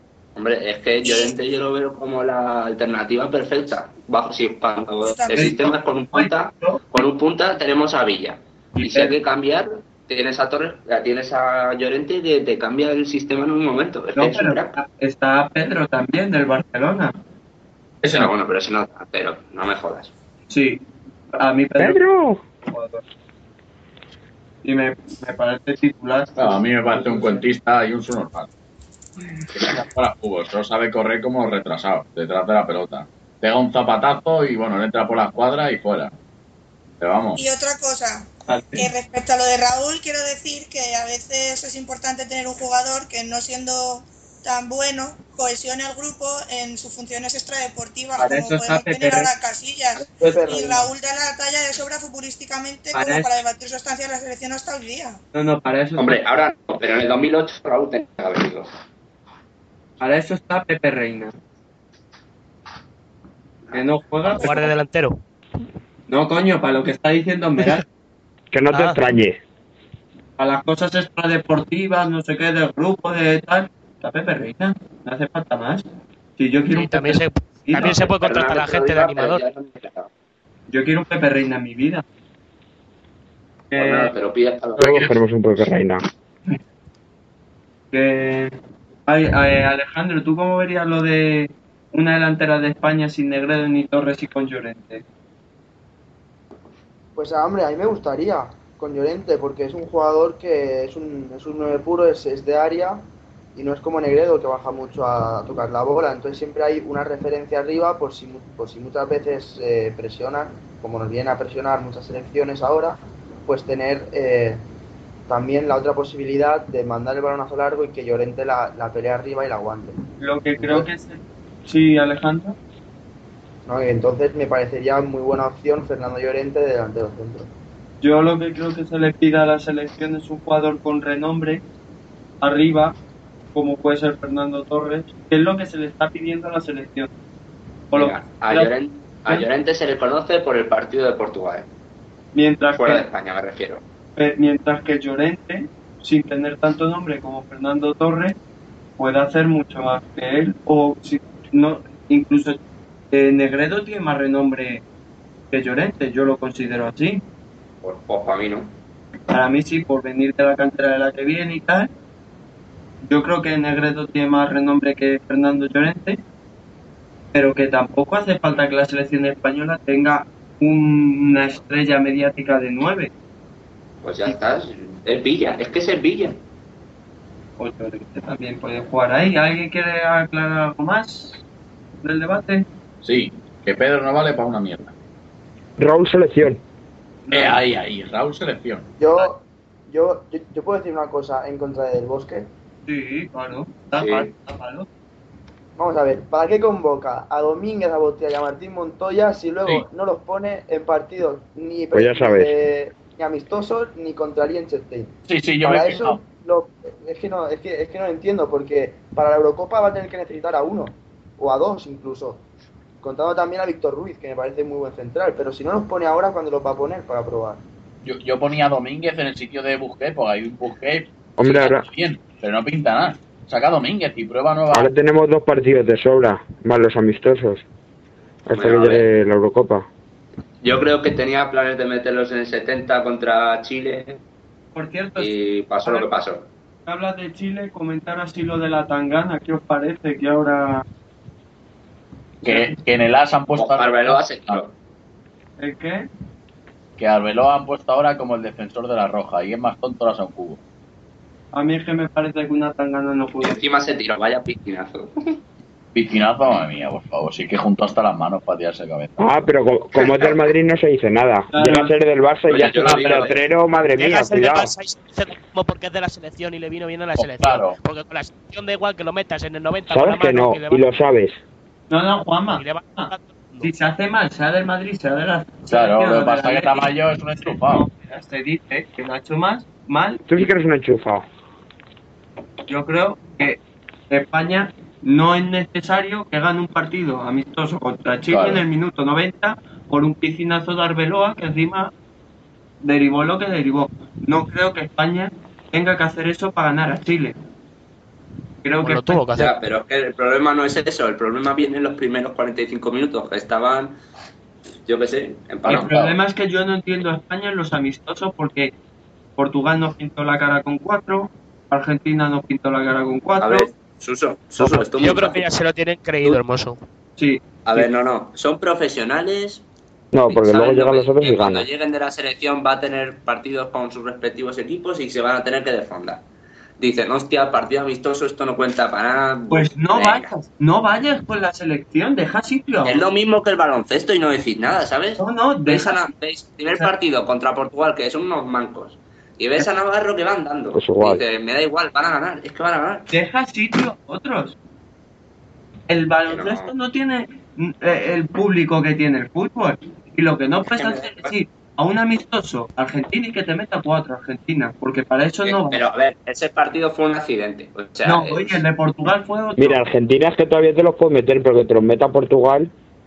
Hombre, es que Llorente yo lo veo como la alternativa perfecta. Bajo, si cuando el sistema es con un punta, con un punta tenemos a Villa. Y si hay que cambiar, tienes a Torres, ya tienes a Llorente que te cambia el sistema en un momento. Es que No, es pero un crack. está Pedro también del Barcelona. Ese No, no. bueno, pero ese no, pero no me jodas. Sí, a mí Pedro. ¡Pedro! Y me, me parece titular. No, Ah, a mí me parece un cuentista y un subnormal. Que saca para jugos, solo sabe correr como retrasado, detrás de la pelota. Pega un zapatazo y bueno, le entra por la escuadra y fuera. Pero vamos, Y otra cosa, Así. que respecto a lo de Raúl, quiero decir que a veces es importante tener un jugador que no siendo tan bueno, cohesione al grupo en sus funciones extradeportivas, Para como eso está podemos tener Pepe ahora a Casillas. Pero- Pues, Y Raúl da la talla de sobra futbolísticamente Para como eso- para debatir su estancia en la selección hasta el día. No, no, para eso, Hombre, ahora no, pero en el 2008 Raúl tenía que haber ido. para eso está Pepe Reina. Que no juega. Jugar de delantero. No, coño, para lo que está diciendo Meral. Que no te Ah. extrañe. a las cosas extradeportivas, no sé qué, del grupo, de tal. La Pepe Reina, no hace falta más. Si yo quiero Y un también Pepe se, Reina, también se puede contratar a la Perdona que gente te de lo diga, pero animador. ya no me queda. yo quiero un Pepe Reina en mi vida. Pues Eh, nada, te lo pillas para Todos queremos un poco de reina. Que- Ay, ay, Alejandro, ¿tú cómo verías lo de una delantera de España sin Negredo ni Torres y con Llorente? Pues ah, hombre, a mí me gustaría con Llorente, porque es un jugador que es un, es un 9 puro, es, es de área y no es como Negredo que baja mucho a tocar la bola. Entonces siempre hay una referencia arriba por si, mu- por si muchas veces eh, presionan, como nos vienen a presionar muchas selecciones ahora, pues tener eh, también la otra posibilidad de mandar el balonazo largo y que Llorente la, la pelea arriba y la aguante. Lo que creo Pues que es... Sí, Alejandro. ¿no? Y Entonces me parecería muy buena opción Fernando Llorente de delantero centro. Yo lo que creo que se le pide a la selección es un jugador con renombre arriba, como puede ser Fernando Torres, que es lo que se le está pidiendo a la selección. O lo Mira, que- a, Llorente, a Llorente se le conoce por el partido de Portugal. eh, mientras Fuera de que España me refiero. Eh, mientras que Llorente, sin tener tanto nombre como Fernando Torres, puede hacer mucho más que él. O si no, incluso eh, Negredo tiene más renombre que Llorente, yo lo considero así. Pues, pues para mí no. Para mí sí, por venir de la cantera de la que viene y tal. Yo creo que Negredo tiene más renombre que Fernando Llorente, pero que tampoco hace falta que la selección española tenga un- una estrella mediática de nueve. Pues ya estás. Es Villa, es que es el Villa. Pues Llorente también puede jugar ahí. ¿Alguien quiere aclarar algo más del debate? Sí, que Pedro no vale para una mierda. Raúl Selección. Eh, ahí, ahí, Raúl Selección. Yo, yo, yo, yo puedo decir una cosa en contra del bosque. Sí, claro. Da Sí. palo, da palo. Vamos a ver, ¿para qué convoca a Domínguez, a Botella y a Martín Montoya si luego Sí. no los pone en partidos ni, Pues ya sabes. eh, ni amistosos ni contra Liechtenstein? Sí, sí, Para eso lo- es, que no, es, que, es que no lo entiendo, porque para la Eurocopa va a tener que necesitar a uno o a dos incluso. Contando también a Víctor Ruiz, que me parece muy buen central, pero si no los pone ahora, ¿cuándo los va a poner para probar? Yo, yo ponía a Domínguez en el sitio de Busquets, porque hay un Busquets Hombre, ahora, bien, pero no pinta nada. Saca a Domínguez y prueba nueva. ahora tenemos dos partidos de sobra, más los amistosos. Hasta Bueno, que a ver. llegue la Eurocopa. Yo creo que tenía planes de meterlos en el 70 contra Chile Por cierto, Eh. si y pasó lo que pasó. hablas de Chile, comentar así lo de la tangana. ¿Qué os parece que ahora... Que, que en el AS han Pues puesto Arbeloa se tiró. ¿El qué? que Arbeloa han puesto ahora como el defensor de la roja y es más tonto la San Cubo. A mí es que me parece que una tangana no Y puede. encima se tiró, vaya piscinazo. Piscinazo, madre mía, por favor, sí que juntó hasta las manos para tirarse de cabeza. Ah, pero co- como, es del Madrid no se dice nada. Claro. Llega a ser del Barça y Oye, ya es yo un lo vi, lo vi. letrero, madre mía, Llega a ser del cuidado. Barça y se dice como porque es de la selección y le vino bien a la Pues selección. claro. Porque con la selección da igual que lo metas en el 90 con la Sabes que mano no, y le y lo va- sabes. No, no, Juanma. y le va- Si se hace mal, sea del Madrid, sea de la... Claro, lo que de la pasa es que Atlético. Tamayo es un enchufado. No, Se dice que lo ha hecho más mal Tú sí que eres un enchufado. Yo creo que España no es necesario que gane un partido amistoso contra Chile Claro. en el minuto 90 por un piscinazo de Arbeloa que encima derivó lo que derivó. No creo que España tenga que hacer eso para ganar a Chile. Creo Como que lo tuvo que hacer. Ya, pero es que el problema no es eso, el problema viene en los primeros 45 minutos, que estaban, yo qué sé, el empanados. problema es que yo no entiendo a España en los amistosos porque Portugal nos pintó la cara con cuatro, Argentina nos pintó la cara con A cuatro. ver, Suso, Suso, esto es Yo muy creo que fácil. ya se lo tienen creído, hermoso. Sí, A ver, no, no, son profesionales. No, porque luego saben lo llegan que- los otros que y Cuando ganan. lleguen de la selección va a tener partidos con sus respectivos equipos y se van a tener que defender. Dicen, hostia, partido amistoso, esto no cuenta para nada. pues no Venga. vayas, no vayas con la selección, deja sitio. a Es lo mismo que el baloncesto y no decís nada, ¿sabes? No, no, Ves a deja la- ves primer partido contra Portugal, que son unos mancos. Y ves a Navarro que van dando. Pues igual. Dice, me da igual, van a ganar, es que van a ganar. deja sitio a otros. El baloncesto Pero- no tiene mm, eh, el público que tiene el fútbol. Y lo que no puedes que me da hacer es igual. decir a un amistoso argentino y que te meta cuatro Argentina, porque para eso Eh, no va. Pero a ver, ese partido fue un accidente. O sea, no, eh, oye, el de Portugal fue otro. Mira, Argentina es que todavía te los puedes meter, pero que te los meta Portugal,